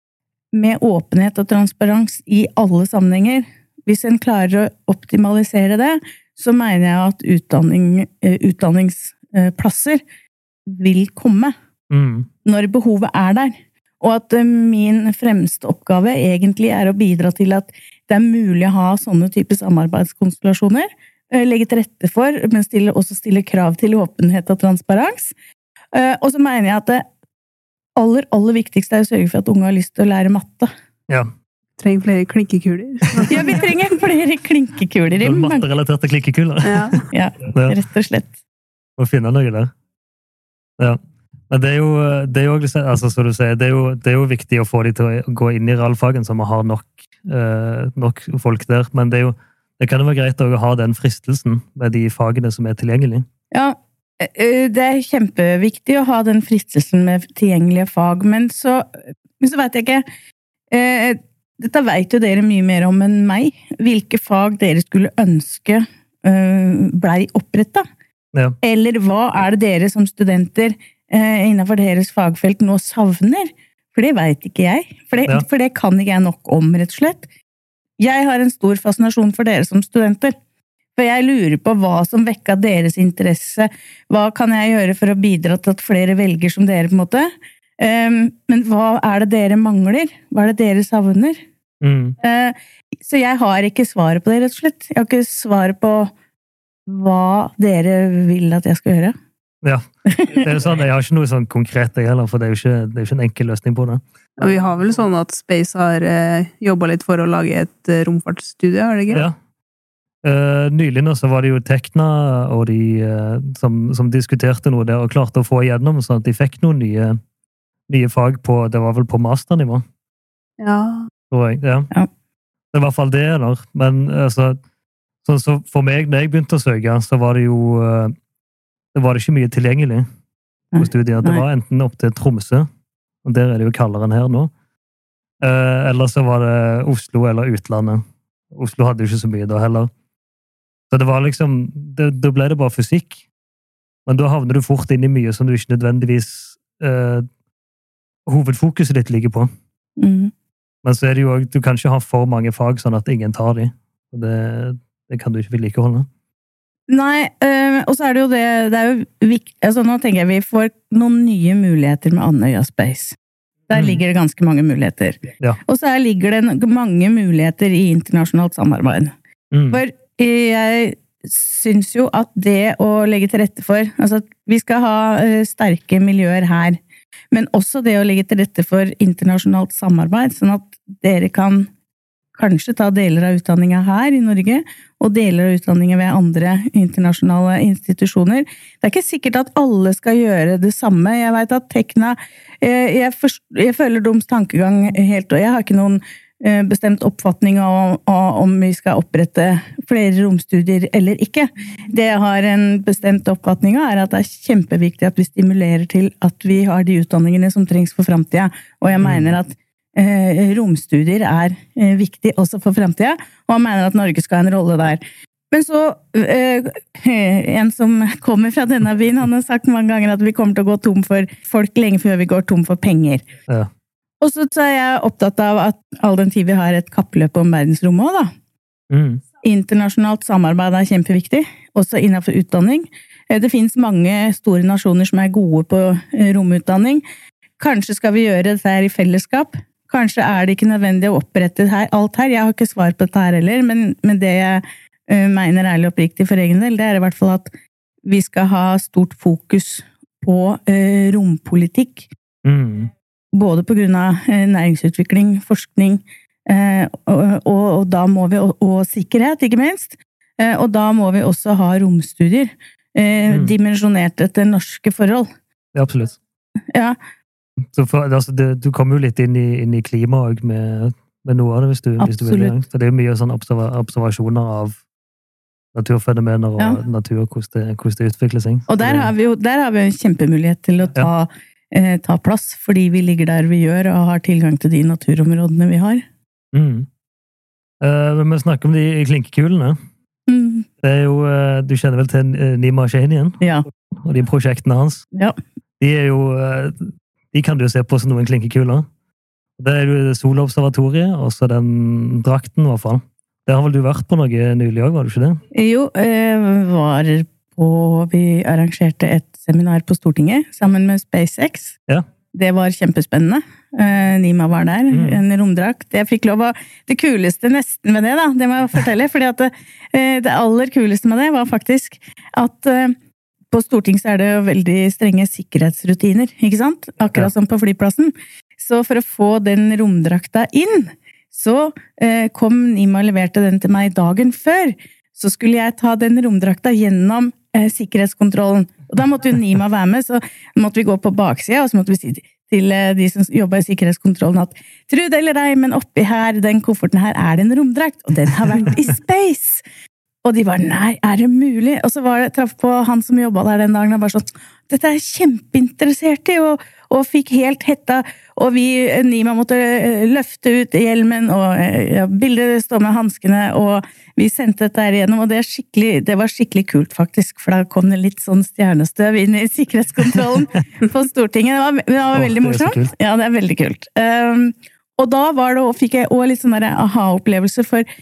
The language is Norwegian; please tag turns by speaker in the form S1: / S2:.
S1: med åpenhet og transparens i alle sammenhenger. Hvis en klarer å optimalisere det, så mener jeg at utdanning, eh, utdanningsplasser vil komme
S2: Mm.
S1: når behovet er der. Og at eh, min fremste oppgave egentlig er å bidra til at det er mulig å ha sånne typer samarbeidskonstellasjoner. eh, Legge til rette for, men stille, også stille krav til åpenhet og transparens. Eh, Og så mener jeg at det aller, aller viktigste er å sørge for at unge har lyst til å lære matte.
S2: Ja.
S3: Trenger flere klinkekuler.
S1: Ja, vi trenger flere klinkekuler i mange
S2: matterelaterte klinkekuler.
S3: ja.
S1: Ja,
S2: Ja.
S1: rett og slett.
S2: Må finne noe der. Ja. Men det er jo, det er jo altså, som du sier, det er, jo, det er jo viktig å få de til å gå inn i realfagen, så vi har nok, eh, nok folk der. Men det, er jo, det kan jo være greit å ha den fristelsen med de fagene som er tilgjengelige.
S1: Ja, eh, det er kjempeviktig å ha den fristelsen med tilgjengelige fag, men så, men så veit jeg ikke eh, Dette veit jo dere mye mer om enn meg. Hvilke fag dere skulle ønske eh, blei oppretta?
S2: Ja.
S1: Eller hva er det dere som studenter eh, innenfor deres fagfelt nå savner? For det veit ikke jeg. For det,
S2: Ja.
S1: for det kan ikke jeg nok om, rett og slett. Jeg har en stor fascinasjon for dere som studenter. For jeg lurer på hva som vekka deres interesse. Hva kan jeg gjøre for å bidra til at flere velger som dere, på en måte? Um, men hva er det dere mangler? Hva er det dere savner?
S2: Mm.
S1: Uh, så jeg har ikke svaret på det, rett og slett. Jeg har ikke svaret på hva dere vil at jeg skal gjøre.
S2: Ja. Det er jo sånn, jeg har ikke noe sånn konkret, jeg heller, for det er jo ikke, det er ikke en enkel løsning på det.
S3: Og vi har vel sånn at Space har eh, jobba litt for å lage et eh, romfartsstudie, er det ikke?
S2: Ja. Eh, nylig nå så var det jo Tekna og de eh, som, som diskuterte noe der og klarte å få igjennom sånn at de fikk noen nye, nye fag på Det var vel på masternivå,
S3: Ja.
S2: tror jeg. Ja.
S1: Ja.
S2: Det er i hvert fall det, eller? Men altså sånn så For meg, når jeg begynte å søke, så var det jo eh, Det var det ikke mye tilgjengelig på studier. Det var enten opp til Tromsø, og der er det jo kaldere enn her nå. Eh, eller så var det Oslo eller utlandet. Oslo hadde jo ikke så mye da heller. Så det var liksom det- Da ble det bare fysikk. Men da havner du fort inn i mye som du ikke nødvendigvis eh, Hovedfokuset ditt ligger på.
S1: Mm.
S2: Men så er det jo òg du kan ikke ha for mange fag sånn at ingen tar de. Det, det kan du ikke vedlikeholde.
S1: Nei, øh, og så er det jo det, det er jo vik- altså Nå tenker jeg vi får noen nye muligheter med Andøya Space. Der
S2: Mm.
S1: ligger det ganske mange muligheter.
S2: Ja.
S1: Og så ligger det mange muligheter i internasjonalt samarbeid.
S2: Mm.
S1: For jeg syns jo at det å legge til rette for Altså at vi skal ha øh, sterke miljøer her, men også det å legge til rette for internasjonalt samarbeid, sånn at dere kan kanskje ta deler av utdanninga her i Norge, og deler av utdanninga ved andre internasjonale institusjoner. Det er ikke sikkert at alle skal gjøre det samme. Jeg veit at Tekna eh, jeg, forst, jeg føler Doms tankegang helt, og jeg har ikke noen eh, bestemt oppfatning av, av om vi skal opprette flere romstudier eller ikke. Det jeg har en bestemt oppfatning av, er at det er kjempeviktig at vi stimulerer til at vi har de utdanningene som trengs for framtida, og jeg mener at romstudier er eh, viktig også for framtida, og han mener at Norge skal ha en rolle der. Men så eh, En som kommer fra denne byen, han har sagt mange ganger at vi kommer til å gå tom for folk lenge før vi går tom for penger.
S2: Ja.
S1: Og så er jeg opptatt av at all den tid vi har et kappløp om verdensrommet òg, da.
S2: Mm.
S1: Internasjonalt samarbeid er kjempeviktig, også innenfor utdanning. Eh, Det finnes mange store nasjoner som er gode på eh, romutdanning. Kanskje skal vi gjøre dette her i fellesskap? Kanskje er det ikke nødvendig å opprette her, alt her? Jeg har ikke svar på dette her heller, men, men det jeg uh, mener ærlig og oppriktig for egen del, det er i hvert fall at vi skal ha stort fokus på uh, rompolitikk.
S2: Mm.
S1: Både på grunn av uh, næringsutvikling, forskning, og, og, og da må vi, og, og sikkerhet, ikke minst. Og da må vi også ha romstudier.
S2: Mm.
S1: Dimensjonert etter norske forhold.
S2: Ja, absolutt.
S1: Ja,
S2: for, altså, det, du kommer jo litt inn i, inn i klimaet med, med noe av det, hvis du, hvis du vil. det.
S1: Absolutt.
S2: For det er mye sånn observa observasjoner av naturfenomener og
S1: Ja.
S2: natur, hvordan det, hvordan det utvikler seg.
S1: og der har vi jo har vi en kjempemulighet til å ta, eh, ta plass, fordi vi ligger der vi gjør og har tilgang til de naturområdene vi har.
S2: Mm. Eh, vi snakker om de klinkekulene.
S1: Mm.
S2: Det er jo, eh, Du kjenner vel til eh, Nima Shahinian
S1: Ja.
S2: og de prosjektene hans?
S1: ja.
S2: De er jo eh, De kan du jo se på som noen klinkekuler. Det er jo Solobservatoriet, og så den drakten, i hvert fall. Der har vel du vært på noe nylig òg, var du ikke det?
S1: Jo, eh, var på Vi arrangerte et seminar på Stortinget sammen med SpaceX.
S2: Ja.
S1: Det var kjempespennende. Eh, Nima var der,
S2: Mm.
S1: en romdrakt. Jeg fikk lov å Det kuleste nesten med det, da, det må jeg fortelle, fordi at det, eh, det aller kuleste med det var faktisk at på Stortinget så er det jo veldig strenge sikkerhetsrutiner, ikke sant? Akkurat som på flyplassen. Så for å få den romdrakta inn, så eh, kom Nima og leverte den til meg dagen før. Så skulle jeg ta den romdrakta gjennom eh, sikkerhetskontrollen. Og da måtte jo Nima være med, så måtte vi gå på baksida, og så måtte vi si til eh, de som jobba i sikkerhetskontrollen at Trud det eller ei, men oppi her, den kofferten her, er det en romdrakt, og den har vært i space! Og de bare nei, er det mulig? Og så var det, traff på han som jobba der den dagen, og bare sånn dette er jeg kjempeinteressert i, og, og fikk helt hetta. Og vi, Nima, måtte eh, løfte ut hjelmen, og eh, ja, bildet står med hanskene, og vi sendte dette her igjennom, og det, det var skikkelig kult, faktisk, for da kom det litt sånn stjernestøv inn i sikkerhetskontrollen på Stortinget. Det var, det var
S2: veldig
S1: veldig
S2: det
S1: morsomt. Ja, det er veldig kult. Um, og da var det, og fikk jeg òg litt sånn aha-opplevelse for